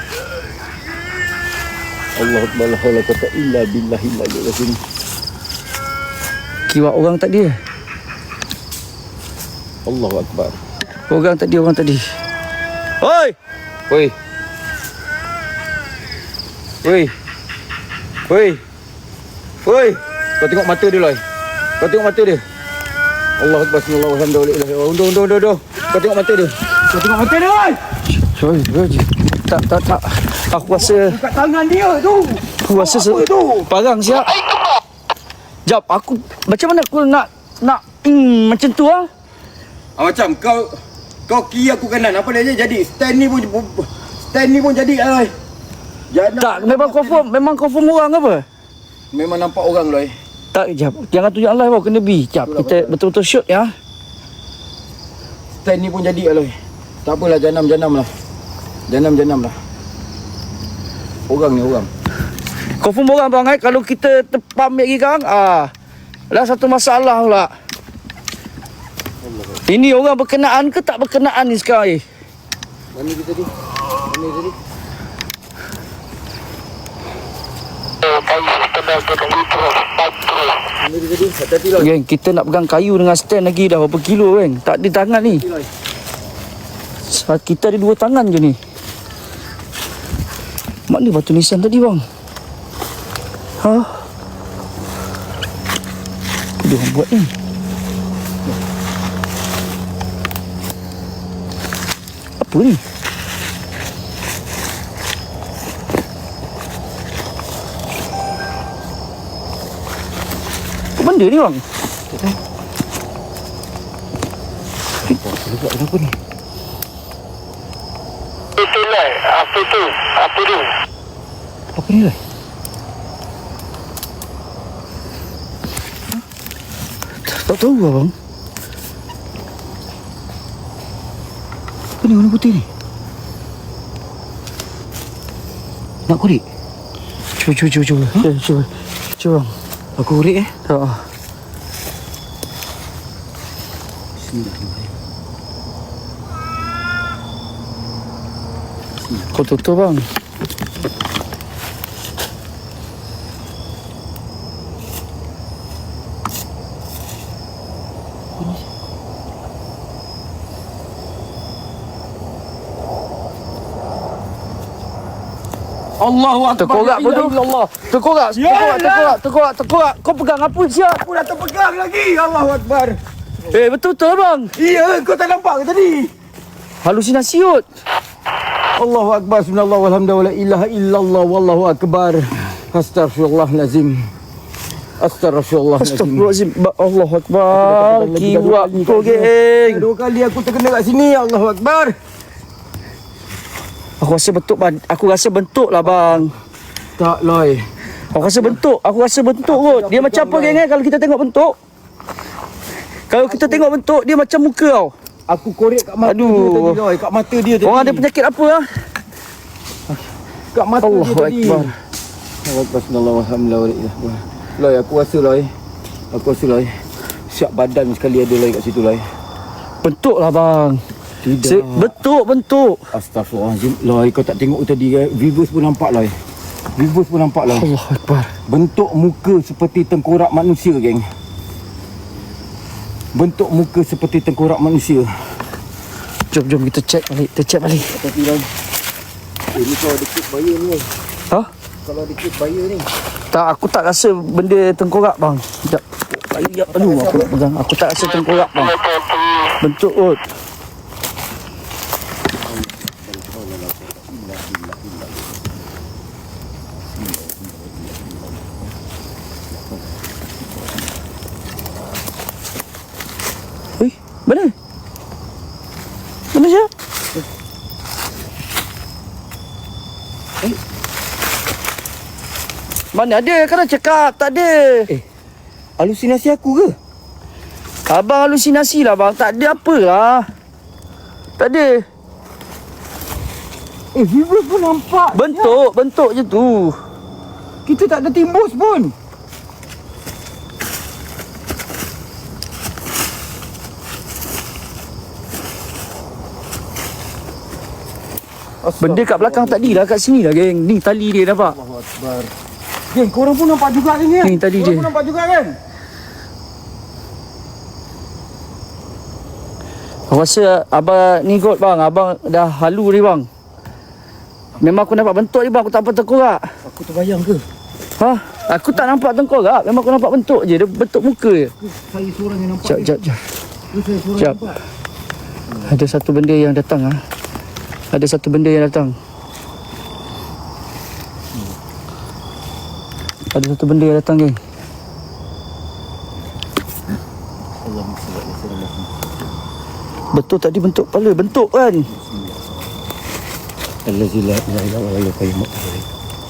Allah Akbar la haula illa billahi al-azim. Kiwak orang tadi. eh? Allahu Akbar. Orang tadi, orang tadi. Oi! Oi. Oi. Oi. Oi. Kau tengok mata dia, Loy. Kau tengok mata dia. Allah Akbar. Alhamdulillah. Undur, undur, undur, undur. Kau tengok mata dia. Kau tengok mata dia, Loy. Sorry, sorry. Tak, tak, tak. Aku rasa, Kat tangan dia tu. aku rasa Apa tu? parang siap. Jap, aku macam mana aku nak nak hmm, macam tu ah? Ah, macam kau kau kiri aku kanan. Apa dia jadi? Stand ni pun stand ni pun jadi, Loy. Jangan Tak, memang confirm, memang confirm orang apa? Memang nampak orang, Loy. Tak, jap. Jangan tunjuk live kau kena B. Jap, kita betul-betul shoot ya. Stand ni pun jadi, Loy. Tak apalah, janam-janam lah. Janam-janam lah. Orang ni, orang. Confirm orang bang eh kalau kita terpam lagi kan ah. Lah satu masalah pula. Ini orang berkenaan ke tak berkenaan ni sekarang eh? Mana dia tadi? Mana tadi? Tadi? Hati-hati lah. Geng, kita nak pegang kayu dengan stand lagi dah berapa kilo geng. Tak ada tangan ni. Sa- Kita ada dua tangan je ni. Mana batu nisan tadi bang? Ha? Apa dia orang buat ni? Apa ni? Apa benda ni bang? Buat kenapa ni? Itu lah. Apa tu? Apa tu? Apa ni lah? Tahu lah bang. Apa ni warna putih ni? Nak korek? Cuba, cuba, cuba, cuba. Cuba, cuba. Cuba bang. Aku urik eh? Tak. Kau tutup bang. Allahu Akbar. Terkorak pun tu. Allah. Terkorak, Ya terkorak, Allah. terkorak, terkorak, terkorak. Kau pegang apa siap? Aku dah terpegang lagi. Allahu Akbar. Eh, betul-betul bang. Iya, kau tak nampak ke tadi? Halusinasi kot. Allahu Akbar. Bismillah. Alhamdulillah. La ilaha illallah. Wallahu Akbar. Astaghfirullahalazim. Astaghfirullahalazim. Astagfirullahaladzim. Ba- Allah Akbar. Kiwak kau geng. Dua kali aku terkena kat sini. Allahu Akbar. Aku rasa bentuk. Aku rasa bentuk lah bang. Tak, Loy. Aku rasa bentuk. Aku rasa bentuk kot. Dia macam apa geng eh kalau kita tengok bentuk? Kalau kita tengok bentuk dia macam muka kau. Aku korek kat mata Aduh. dia tadi, Loy. Kat mata dia tadi. Orang ada penyakit apa ah? Kat mata Allahu dia tadi. Akbar. Allahu Akbar. Bismillah. Alhamdulillah. Loy, aku rasa, Loy. Aku rasa, Loy. Siap badan sekali ada, Loy, kat situ, Loy. Bentuk lah bang. Tidak. Se- bentuk, bentuk. Astaghfirullahaladzim. Loy, kau tak tengok tadi ke? Vivus pun nampak, Loy. Vivus pun nampak, Loy. Allah Akbar. Bentuk muka seperti tengkorak manusia, geng. Bentuk muka seperti tengkorak manusia. Jom, jom kita check balik. Kita check balik. Tapi, Loy. Eh, ni kau ada kit bahaya ni, Loy. Ha? Kalau ada kit bahaya ni. Tak, aku tak rasa benda tengkorak bang. Sekejap. Aduh, aduh aku nak pegang. Aku tak rasa tengkorak bang. Bentuk kot. Mana? Mana siap? Mana ada? Kan dah cakap tak ada. Eh, halusinasi aku ke? Abang halusinasi lah bang. Tak ada apa lah. Tak ada. Eh, Vivus pun nampak. Bentuk, bentuk je tu. Kita tak ada timbus pun. Benda kat belakang tadi lah, kat sini lah geng. Ni tali dia nampak. Allahu Akbar. Geng, korang pun nampak juga ni ni. Ni tadi korang dia. pun nampak juga kan? Aku rasa abang ni kot bang. Abang dah halu ni bang. Memang aku nampak bentuk ni bang. Aku tak nampak tengkorak. Aku terbayang ke? Ha? Aku tak nampak tengkorak. Memang aku nampak bentuk je. Dia bentuk muka je. Saya seorang yang nampak. Jap, jap, jap. Saya seorang Jap. nampak. Ada satu benda yang datang ah. Ada satu benda yang datang. Ada satu benda yang datang geng. Betul tadi bentuk kepala, bentuk kan? Allazi la ilaha illa huwa al qayyum.